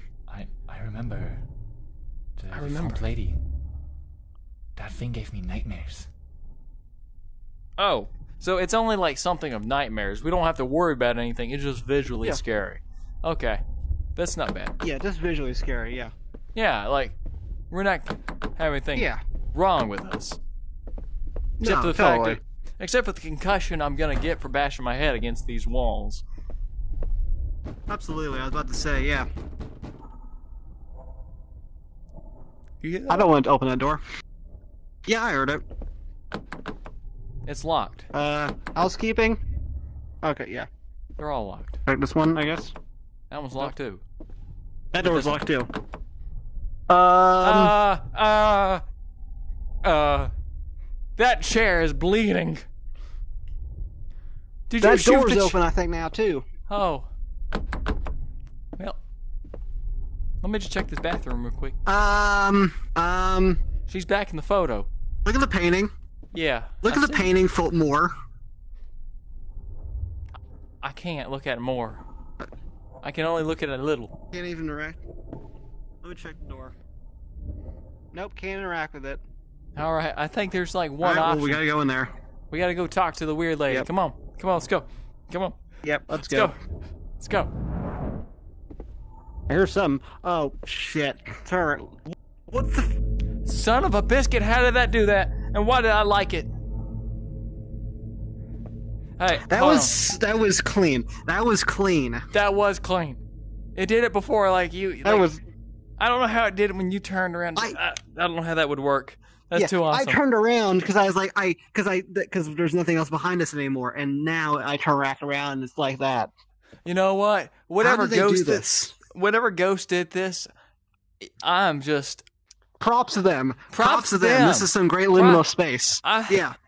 I I remember. The I remember. deformed lady. That thing gave me nightmares. Oh, so it's only like something of nightmares. We don't have to worry about anything. It's just visually Yeah. scary. Okay, that's not bad. Yeah, just visually scary. Yeah. Yeah, like we're not having anything Yeah. wrong with us. Except No, for the totally. fact that Except for the concussion I'm gonna get for bashing my head against these walls. Absolutely. I was about to say, yeah. You I don't want to open that door. Yeah, I heard it. It's locked. Uh, housekeeping. Okay, yeah. They're all locked. Right, this one, I guess. That one's locked too. That door's locked too. Um, Uh, uh, uh. That chair is bleeding. Did you that shoot door's open, I think now too. Oh. Well, let me just check this bathroom real quick. Um, um, She's back in the photo. look at the painting. Yeah. Look I at the painting full more. I can't look at it more. I can only look at it a little. Can't even interact. Let me check the door. Nope, can't interact with it. All right. I think there's like one Alright, well, we gotta go in there. We gotta go talk to the weird lady. Yep. Come on. Come on. Let's go. Come on. Yep, let's, Let's go. Let's go. I hear something. Oh shit! Turn. What the? Son of a biscuit. How did that do that? And why did I like it? Hey, That was that was clean. That was clean. that was clean. It did it before, like you. That like, was I don't know how it did it when you turned around. I, I- I, don't know how that would work. That's yeah. too awesome. I turned around because I was like I because I because there's nothing else behind us anymore, and now I turn back around and it's like that. you know what? Whatever How did they ghost did- this? whatever ghost did this, I'm just. Props to them. Props to to them. them. This is some great liminal Prop- space. I, Yeah.